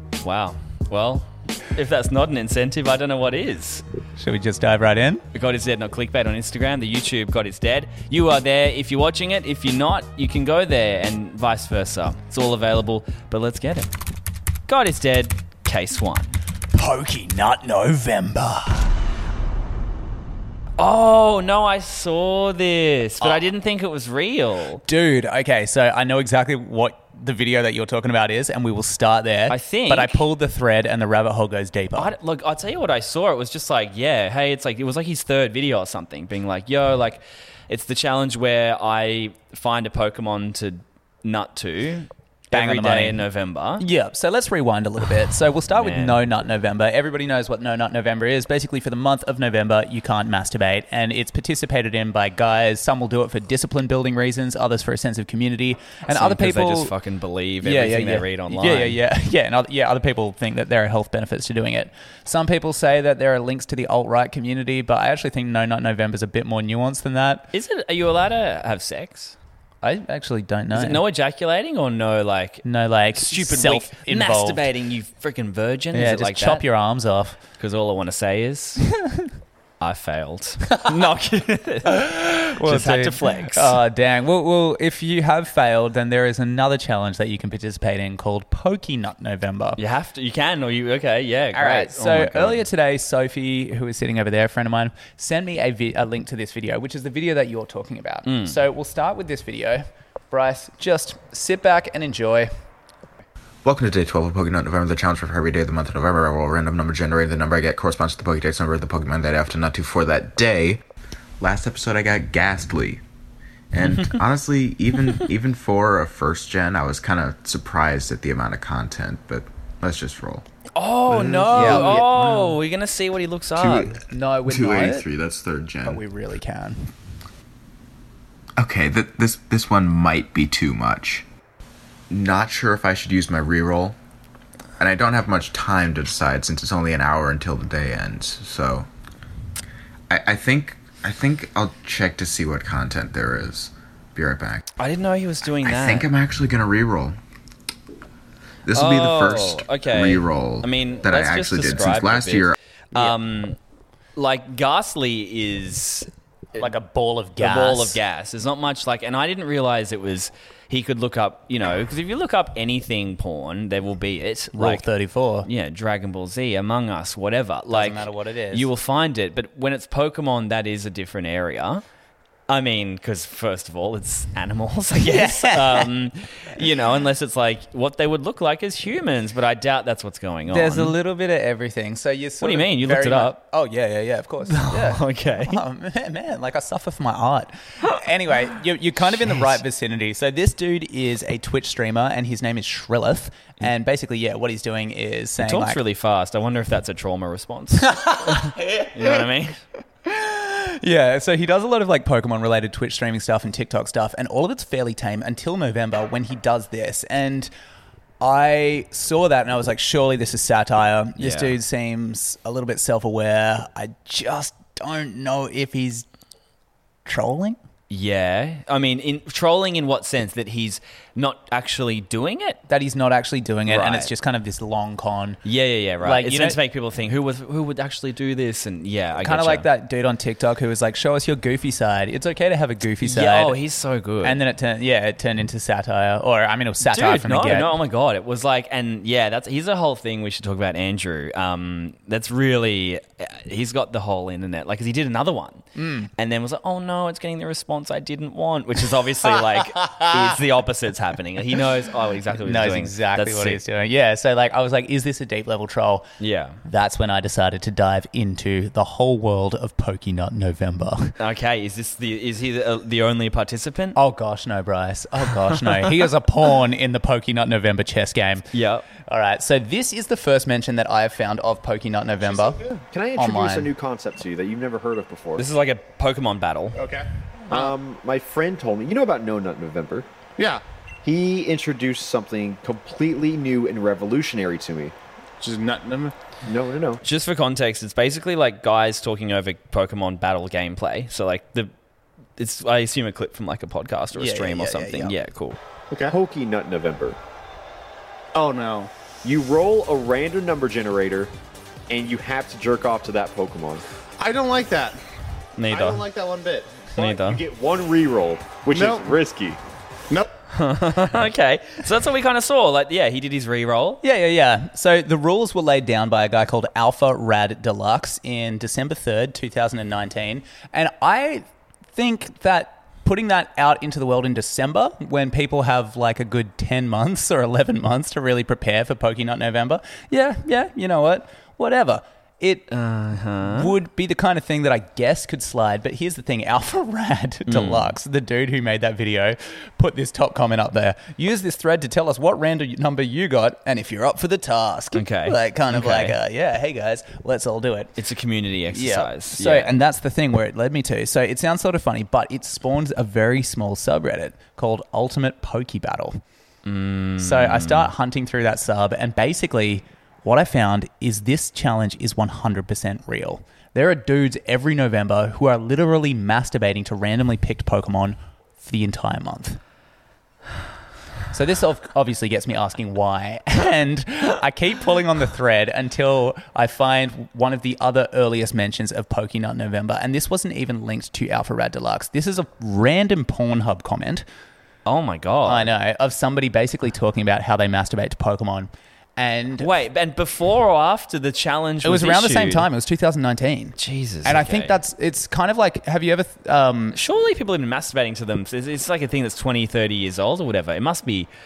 Wow. Well, if that's not an incentive, I don't know what is. Should we just dive right in? God is Dead, not clickbait on Instagram, the YouTube God is Dead. You are there if you're watching it. If you're not, you can go there and vice versa. It's all available, but let's get it. God is Dead, case one. Pokey Nut November. Oh, no, I saw this, Ah. but I didn't think it was real. Dude, okay, so I know exactly what the video that you're talking about is, and we will start there. I think- But I pulled the thread, and the rabbit hole goes deeper. I, don't- look, I'll tell you what I saw. It was just like, yeah, hey, it's like, it was like his third video or something, being like, yo, like, it's the challenge where I find a Pokemon to nut to Bang on every the money. day in November. yeah, so let's rewind a little bit. So we'll start with Man. No Nut November. Everybody knows what No Nut November is. Basically, for the month of November, you can't masturbate, and it's participated in by guys. Some will do it for discipline building reasons, others for a sense of community, and other Because people they just fucking believe everything they read online. Yeah, yeah, yeah, yeah. And other, yeah, other people think that there are health benefits to doing it. Some people say that there are links to the alt right community, but I actually think No Nut November is a bit more nuanced than that. Is it? Are you allowed to have sex? I actually don't know. Is it no ejaculating or no like no, like stupid self weak- masturbating? You freaking virgin. Yeah, is it just like chop your arms off. Because all I want to say is. I failed. Not kidding. uh, Just had to flex. Oh, dang. Well, well, if you have failed, then there is another challenge that you can participate in called Pokey Nut November. you have to. You can, or you okay? Yeah, great. All right. Oh So my God. earlier today, Sophie, who is sitting over there, a friend of mine, sent me a, vi- a link to this video, which is the video that you're talking about. Mm. So we'll start with this video. Bryce, just sit back and enjoy. Welcome to day 12 of Pokemon November, the challenge for every day of the month of November. I roll a random number generated. The number I get corresponds to the Pokedex number of the Pokemon that I have to nut to for that day. Last episode, I got Ghastly. And honestly, even even for a first gen, I was kind of surprised at the amount of content, but let's just roll. Oh no! Yeah. Oh, we're gonna see what he looks up. Uh, No, we're not. 283, that's third gen. But we really can. Okay, th- this this one might be too much. Not sure if I should use my reroll, and I don't have much time to decide since it's only an hour until the day ends. So, I, I think I think I'll check to see what content there is. Be right back. I didn't know he was doing that. I think I'm actually gonna reroll. This will be the Oh, first okay. reroll I mean, that I let's just actually did describe since it a last bit. year. um, like ghastly is Like a ball of a ball of gas. There's not much like, and I didn't realize it was. He could look up, you know, because if you look up anything porn, there will be it. Rule Like, 34. yeah, Dragon Ball Z, Among Us, whatever. like, matter what it is. you will find it. But when it's Pokemon, that is a different area. I mean, because first of all, it's animals, I guess. um, you know, unless it's like what they would look like as humans, but I doubt that's what's going on. There's a little bit of everything. So you What do you mean? You looked it up? Oh yeah, yeah, yeah. Of course. Yeah. okay. Oh man, man, like I suffer for my art. anyway, you're, you're kind of in the right vicinity. So this dude is a Twitch streamer, and his name is Shrilleth. And basically, yeah, what he's doing is saying Mm. Talks like, really fast. I wonder if that's a trauma response. you know what I mean? yeah. So he does a lot of like Pokemon related Twitch streaming stuff and TikTok stuff, and all of it's fairly tame until November when he does this. And I saw that and I was like, surely this is satire. This Yeah. dude seems a little bit self aware. I just don't know if he's trolling. Yeah. I mean, in trolling in what sense? That he's not actually doing it? that he's not actually doing it, and it's Right. just kind of this long con. Yeah, yeah, yeah, right. Like, it's you meant know- to make people think who was who would actually do this and yeah, I Kind of getcha. like that dude on TikTok who was like, "Show us your goofy side. It's okay to have a goofy side." Yeah, oh, he's so good. and then it turned, yeah, it turned into satire, or I mean, it was satire Dude, from no, the get. no, oh my god, it was like, and yeah, that's he's a whole thing we should talk about Andrew. Um, that's really uh, he's got the whole internet, like, 'cause he did another one, and then was like, oh no, it's getting the response I didn't want, which is obviously like it's the opposites happening. He knows. Oh, exactly. What knows he's doing. exactly That's what sick. he's doing. Yeah. So like, I was like, is this a deep level troll? Yeah. That's when I decided to dive into the whole world of Pokenut November. Okay. Is this the? Is he the, uh, the only participant? Oh gosh, no, Bryce. Oh gosh, no. He is a pawn in the Pokenut November chess game. Yeah. All right. So this is the first mention that I have found of Pokenut November. Can I introduce Online. a new concept to you that you've never heard of before? This is like a Pokemon battle. Okay. um, my friend told me. You know about No Nut November? Yeah. He introduced something completely new and revolutionary to me. Just nut them. No, no, no. Just for context, it's basically like guys talking over Pokemon battle gameplay. So like the, it's I assume a clip from like a podcast or a Yeah, yeah, stream yeah, or yeah, something. yeah. yeah. Cool. Okay. Poke Nut November. Oh no. You roll a random number generator, and you have to jerk off to that Pokemon. I don't like that. I Neither. don't like that one bit. Neither. You get one reroll, which Nope. is risky. Nope. okay. So that's what we kind of saw. Like, yeah, he did his re-roll. Yeah, yeah, yeah. So the rules were laid down by a guy called Alpha Rad Deluxe in December 3rd, 2019. And I think that putting that out into the world in December, when people have like a good 10 months or 11 months to really prepare for Pokenut November, yeah, yeah, you know what? Whatever. It Uh-huh. would be the kind of thing that I guess could slide. But here's the thing Alpha Rad Hmm. Deluxe, the dude who made that video, put this top comment up there. Use this thread to tell us what random number you got and if you're up for the task. Okay. Like, kind of Okay. like, uh, yeah, hey guys, let's all do it. It's a community exercise. So, and that's the thing where it led me to. So, it sounds sort of funny, but it spawns a very small subreddit called Ultimate Poke Battle. So, I start hunting through that sub, and basically, what I found is this challenge is 100% real. There are dudes every November who are literally masturbating to randomly picked Pokemon for the entire month. So this ob- obviously gets me asking why, and I keep pulling on the thread until I find one of the other earliest mentions of Pokenut November, and this wasn't even linked to Alpha Rad Deluxe. This is a random Pornhub comment. oh my god. I know of somebody basically talking about how they masturbate to Pokemon, and Wait, and before or after the challenge? it was, around the same issued? time. It was 2019. Jesus. And I okay. think that's it's kind of like have you ever th- um surely people have been masturbating to them. It's, it's like a thing that's 20, 30 years old or whatever. It must be.